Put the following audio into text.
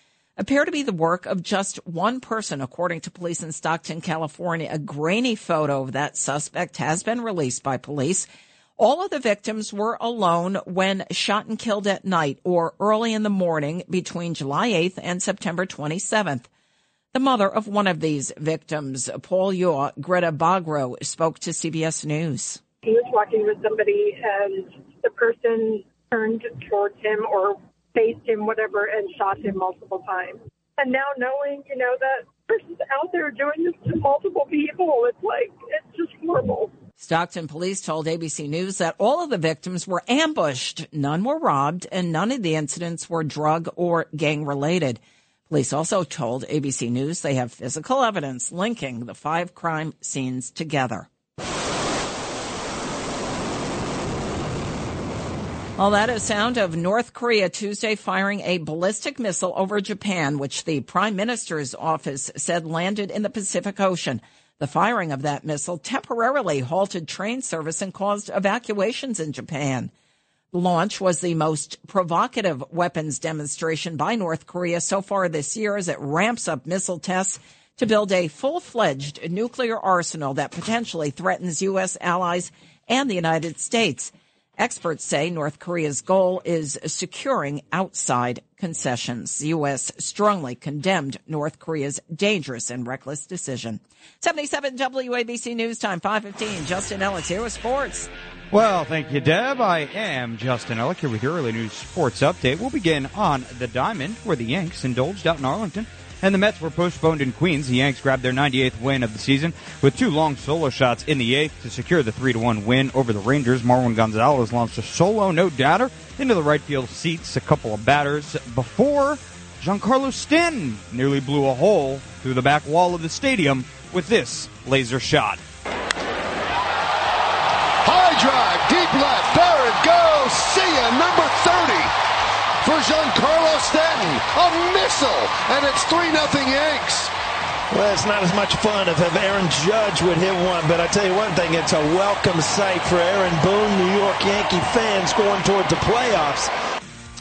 appear to be the work of just one person, according to police in Stockton, California. A grainy photo of that suspect has been released by police. All of the victims were alone when shot and killed at night or early in the morning between July 8th and September 27th. The mother of one of these victims, Paul Yaw, Greta Bagro, spoke to CBS News. He was walking with somebody and the person turned towards him or faced him, whatever, and shot him multiple times. And now knowing, you know, that person's out there doing this to multiple people, it's like, it's just horrible. Stockton police told ABC News that all of the victims were ambushed, none were robbed, and none of the incidents were drug or gang related. Police also told ABC News they have physical evidence linking the five crime scenes together. Well, that is sound of North Korea Tuesday firing a ballistic missile over Japan, which the prime minister's office said landed in the Pacific Ocean. The firing of that missile temporarily halted train service and caused evacuations in Japan The launch was the most provocative weapons demonstration by North Korea so far this year as it ramps up missile tests to build a full-fledged nuclear arsenal that potentially threatens U.S. allies and the United States. Experts say North Korea's goal is securing outside concessions. The U.S. strongly condemned North Korea's dangerous and reckless decision. 77 WABC News Time, 515. Justin Ellis here with sports. Well, thank you, Deb. I am Justin Ellick here with your early news sports update. We'll begin on the Diamond, where the Yanks indulged out in Arlington and the Mets were postponed in Queens. The Yanks grabbed their 98th win of the season with two long solo shots in the eighth to secure the 3-1 win over the Rangers. Marwin Gonzalez launched a solo no-doubter into the right field seats a couple of batters before Giancarlo Stanton nearly blew a hole through the back wall of the stadium with this laser shot High drive, deep left. There it goes. See ya, number 30 for Giancarlo Stanton. A missile, and it's 3 0 Yanks. Well, it's not as much fun if Aaron Judge would hit one, but I tell you one thing, it's a welcome sight for Aaron Boone, New York Yankee fans going towards the playoffs.